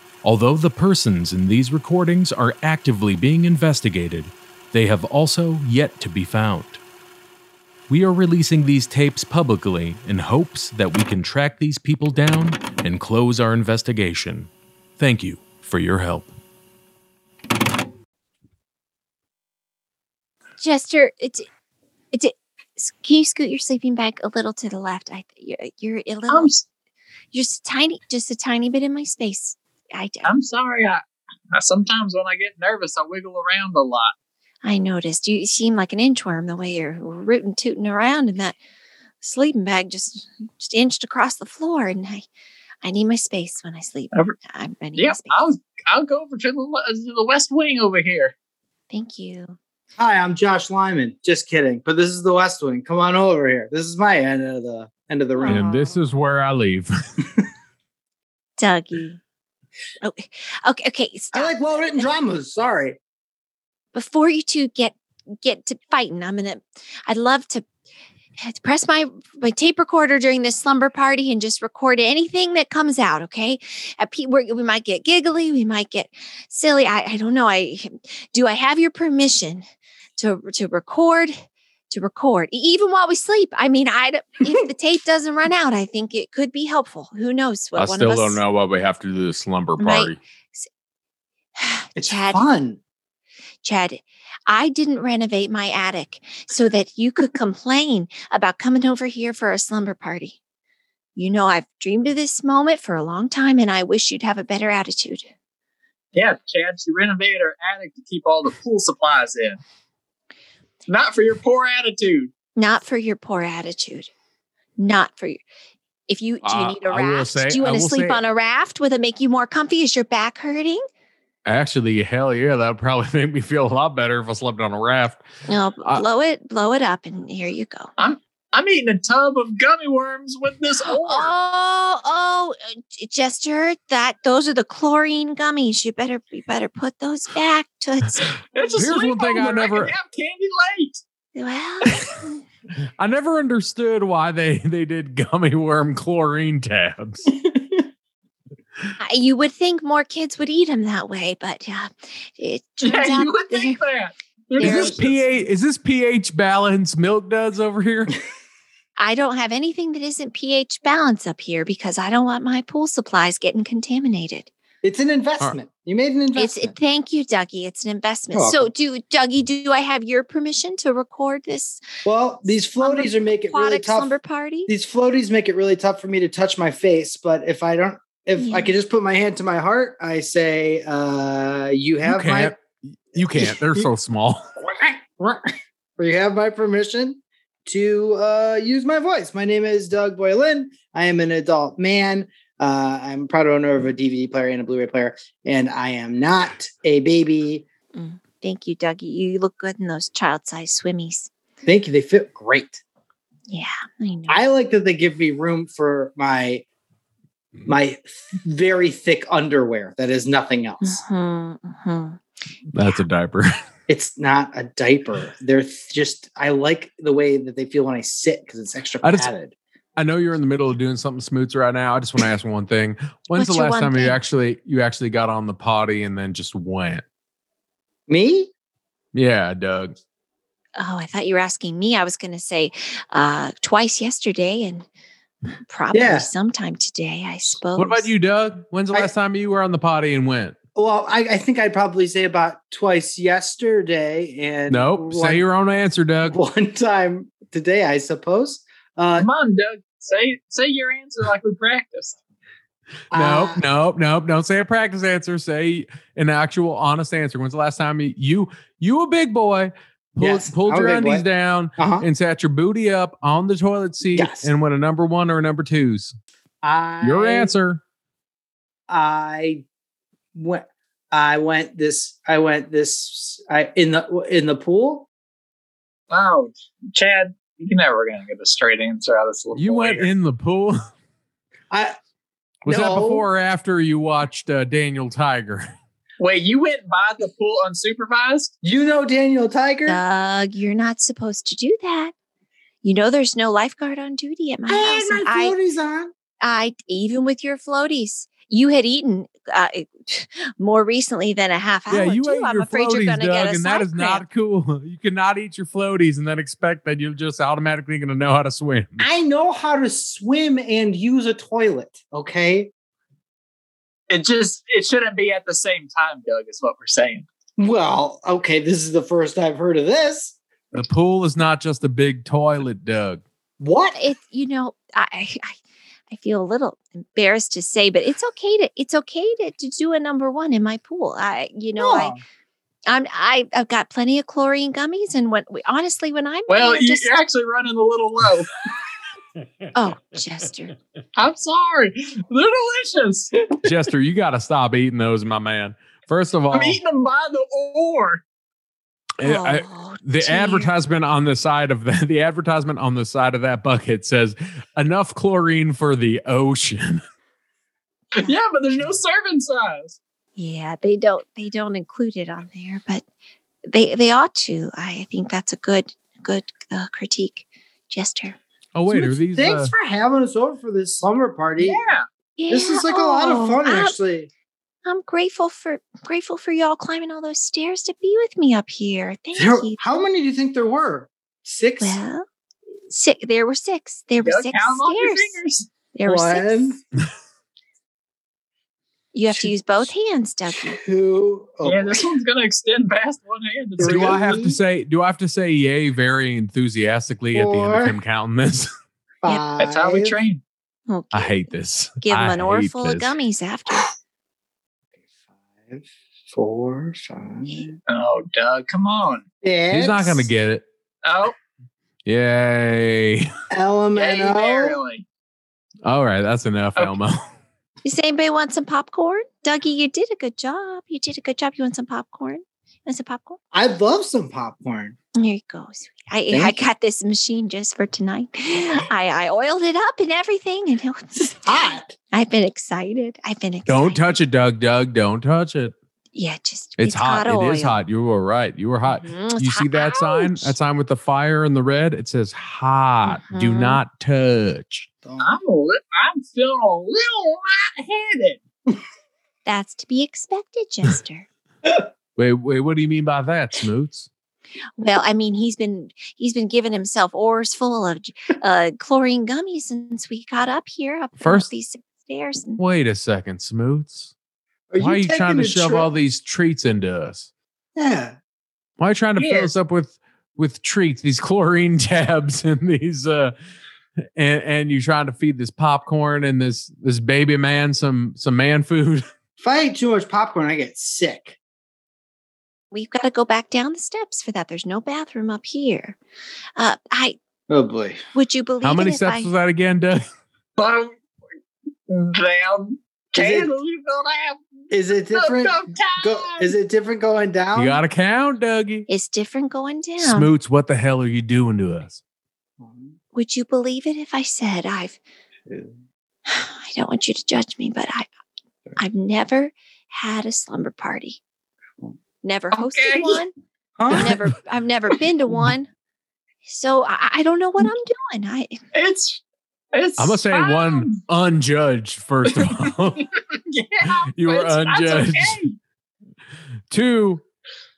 Although the persons in these recordings are actively being investigated, they have also yet to be found. We are releasing these tapes publicly in hopes that we can track these people down and close our investigation. Thank you for your help. Jester, it's, it's, s- can you scoot your sleeping bag a little to the left? I, you're, you're a little, I'm s- you're just tiny, just a tiny bit in my space. I, I, I'm sorry. I, I sometimes when I get nervous, I wiggle around a lot. I noticed you seem like an inchworm the way you're rooting, tooting around in that sleeping bag just, just inched across the floor. And I, I need my space when I sleep. Ever- I'm I need my Yep, space. I'll I'll go over to the le- to the west wing over here. Thank you. Hi, I'm Josh Lyman. Just kidding, but this is the West Wing. Come on over here. This is my end of the end of the ring. Aw. And this is where I leave. Dougie. Oh, okay, okay. Stop. I like well written dramas. Sorry. before you two get get to fighting i'm gonna i'd love to to press my my tape recorder during this slumber party and just record anything that comes out okay At P, we we might get giggly we might get silly I, I don't know i do i have your permission to to record to record E- even while we sleep i mean i if the tape doesn't run out i think it could be helpful who knows I what one still of don't us know why we have to do the slumber Right. party. It's Chad. fun. Chad, I didn't renovate my attic so that you could complain about coming over here for a slumber party. You know, I've dreamed of this moment for a long time and I wish you'd have a better attitude. Yeah, Chad, she renovated her attic to keep all the pool supplies in. Not for your poor attitude. Not for your poor attitude. Not for your. If you do you Uh, need a I will raft? say- do you I want to will sleep say- on a raft? Will it make you more comfy? Is your back hurting? Actually, hell yeah, that would probably make me feel a lot better if I slept on a raft. No, I- blow it, blow it up, and here you go. I'm eating a tub of gummy worms with this oar. Oh, oh, uh, J- Jester, that those are the chlorine gummies. You better, you better put those back. Toots. it's a here's one thing I sleepover. can never- have candy late. Well, mm. I never understood why they they did gummy worm chlorine tabs. I- you would think more kids would eat them that way, but uh, it turns Yeah, out you would they're- think that. Is There this pH is this pH balance milk duds over here? I don't have anything that isn't pH balance up here because I don't want my pool supplies getting contaminated. It's an investment. You made an It's investment. thank you, Dougie. It's an investment. You're so, do Dougie, do I have your permission to record this well, these slumber- floaties are make it really aquatic tough. slumber party? These floaties make it really tough for me to touch my face. But if I don't, if Yeah. I could just put my hand to my heart, I say, uh, "You You have my can't. You can't. They're so small. where you have my permission to uh, use my voice. My name is Doug Boylan. I am an adult man. Uh, I'm proud owner of a DVD player and a Blu-ray player, and I am not a baby. Thank you, Dougie. You look good in those child-sized swimmies. Thank you. They fit great. Yeah, I know. I like that they give me room for my my very thick underwear that is nothing else. Mhm, Mm-hmm, mhm. That's a diaper. It's not a diaper. They're th- just. I like the way that they feel when I sit because it's extra I just- padded. I know you're in the middle of doing something smoots right now. I just want to ask one thing. When's What's the your last one time you thing? actually you actually got on the potty and then just went? Me? Yeah, Doug. Oh, I thought you were asking me. I was going to say uh, twice yesterday and probably Yeah. sometime today, I suppose. What about you, Doug? When's the I- last time you were on the potty and went? Well, I, I think I'd probably say about twice yesterday and Nope. one, Say your own answer, Doug. one time today, I suppose. Uh, Come on, Doug. Say say your answer like we practiced. Nope, uh, nope, nope. Don't say a practice answer. Say an actual honest answer. When's the last time you you, you a big boy pulled, Yes, pulled I'm a your big undies boy. down uh-huh. and sat your booty up on the toilet seat Yes. and went a number one or a number twos? I, Your answer. I went. I went this. I went this. I in the in the pool. Oh, Chad, you're never gonna get a straight answer out of this little You boy went here. in the pool. I Was that No. before or after you watched uh, Daniel Tiger? Wait, you went by the pool unsupervised? you know Daniel Tiger. Doug? You're not supposed to do that. You know, there's no lifeguard on duty at my house. and I, floaties on. I even with your floaties, you had eaten uh, more recently than a half hour. Oh, Yeah, you too. ate I'm your afraid you're floaties, going to get a Doug, and that side is cramp. not cool. You cannot eat your floaties and then expect that you're just automatically going to know how to swim. I know how to swim and use a toilet. Okay. It just it shouldn't be at the same time, Doug, is what we're saying. Well, okay. This is the first I've heard of this. The pool is not just a big toilet, Doug. What? it you know I, I- I i feel a little embarrassed to say but it's okay to it's okay to, to do a number one in my pool i you know i Oh, i'm I, i've got plenty of chlorine gummies and when we, honestly when i'm Well, ready, I you, just, you're actually running a little low. oh chester I'm sorry. They're delicious. Chester, you got to stop eating those, my man. First of all, I'm eating them by the oar. I- I- oh, the dear. advertisement on the side of the, the advertisement on the side of that bucket says enough chlorine for the ocean. Yeah, but there's no serving size. yeah they don't they don't include it on there but they they ought to i think that's a good good uh, critique jester Oh wait, are Smith, these? Thanks uh, for having us over for this slumber party. Yeah. This Yeah, is like a lot oh, of fun, I'm- actually. I'm grateful for grateful for y'all climbing all those stairs to be with me up here. Thank There- you. how many do you think there were? Six. Well, six. There were six. There were Doug, count six 'em off your stairs. fingers. There were One, six. You have to two, use both hands, Dougie. two. oh, Yeah, this one's gonna extend past one hand. It's do I have Three. to say? Do I have to say yay very enthusiastically at the end of Four. him counting this? five. That's how we train. Oh, I hate this. give him I an hate oarful of this. gummies after. Five, four, five. Oh, Doug, come on. He's not gonna six, get it. Oh, Yay! yay, oh. Elemental. barely. All right, that's enough, Okay. Elmo. Does anybody want some popcorn? Dougie, you did a good job. You did a good job. You want some popcorn? You want some popcorn? I'd love some popcorn. There you go. sweetie. I, I Thank you. got this machine just for tonight. I, I oiled it up and everything. And it was, Hot. I've been excited. I've been excited. Don't touch it, Doug. Doug, don't touch it. Yeah, just It's, hot. got It is oil. hot. You were right. You were hot. Mhm, it's you see hot. that sign? Ouch. That sign with the fire and the red? It says hot. Do Mhm. not touch. I'm a li- I'm feeling a little lightheaded. That's to be expected, Jester. Wait, wait, what do you mean by that, Smoots? well, I mean, he's been he's been giving himself oars full of uh, chlorine gummies since we got up here up, up First- these stairs. And Wait a second, Smoots. Why are you trying to shove all these treats into us? Yeah. Why are you trying to fill Yes. us up with with treats, these chlorine tabs and these uh and, and you trying to feed this popcorn and this this baby man some some man food? If I eat too much popcorn, I get sick. we've got to go back down the steps for that. There's no bathroom up here. Uh, I Oh boy. would you believe How many it if steps I- was that again, Doug? But damn, it- can you don't have Is it different? enough time? Go, is it different going down? Um, You gotta count, Dougie. it's different going down. Smoots, what the hell are you doing to us? One, Would you believe it if I said I've two. I don't want you to judge me, but I I've never had a slumber party. Hmm. Never hosted Okay. one. I've Huh? never I've never been Hmm. to one. So I, I don't know what I'm doing. I it's it's. I'm gonna say fine. one unjudged, first of all. Yeah, You were it's- that's unjudged. okay. Two,